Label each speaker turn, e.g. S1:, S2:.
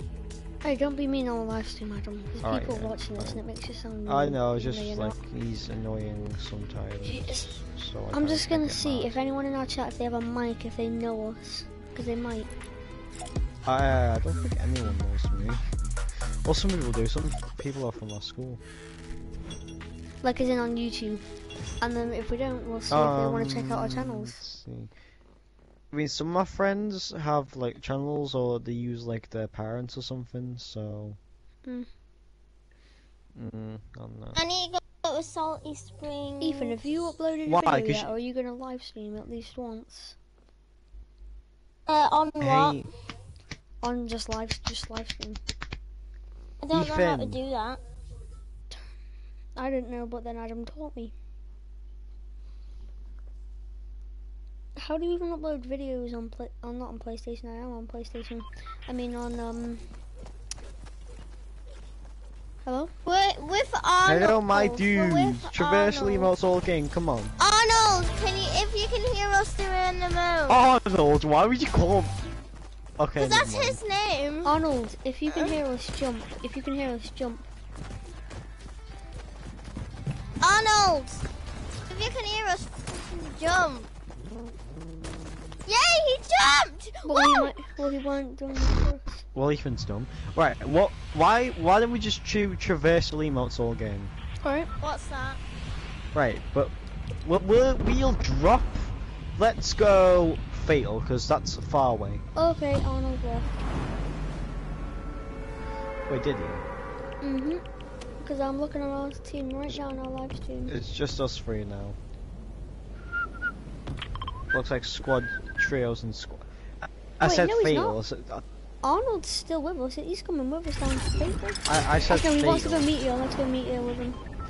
S1: Hey, don't be mean on the live stream, Adam. There's
S2: Alright,
S1: people
S2: yeah,
S1: watching this, and it makes you sound.
S2: I know, it's just like
S1: not.
S2: he's annoying sometimes.
S1: Jeez.
S2: So I
S1: I'm just gonna see
S2: mad.
S1: if anyone in our chat, if they have a mic, if they know us, because they might.
S2: I, I don't think anyone knows me. Well, some people do. Some people are from our school.
S1: Like as in on YouTube. And then if we don't, we'll see if they want to check out our
S2: Um,
S1: channels.
S2: see. I mean, some of my friends have like channels, or they use like their parents or something. So.
S1: Mm.
S2: Mm, I don't know.
S3: I need to go to Salty Springs.
S1: Ethan, have you uploaded a video yet, or are you gonna live stream at least once?
S3: Uh, on what?
S1: On just live, just live stream.
S3: I don't know how to do that.
S1: I didn't know, but then Adam taught me. How do you even upload videos on play? On not on PlayStation. I am on PlayStation. I mean on um. Hello?
S3: We're with Arnold.
S2: Hello, my
S3: We're
S2: dude.
S3: with
S2: Traversal
S3: Arnold.
S2: emotes all game. Come on.
S3: Arnold, can you, if you can hear us doing the moon?
S2: Arnold, why would you call him? Okay,
S3: Because that's
S2: mind.
S3: his name.
S1: Arnold, if you can hear us, jump. If you can hear us, jump.
S3: Arnold, if you can hear us, jump. Yay, he jumped!
S1: But we
S3: Woo!
S1: might, well, he weren't doing it first.
S2: Well, Ethan's dumb. Right, what? Why? Why don't we just choose traversal emotes all game?
S1: Alright.
S3: What's that?
S2: Right, but we'll, we'll, we'll drop. Let's go fatal because that's far away.
S1: Okay, Arnold left.
S2: Wait, did he?
S1: Mm-hmm. Because I'm looking around the team right now on our live stream.
S2: It's just us three now. Looks like squad trios and squad. I,
S1: Wait,
S2: said
S1: no, he's
S2: fatal. uh,
S1: Arnold's still with us. He's coming with us down to Fatal.
S2: I, I said
S1: Actually, he wants to go meet you. Let's go meet you with him.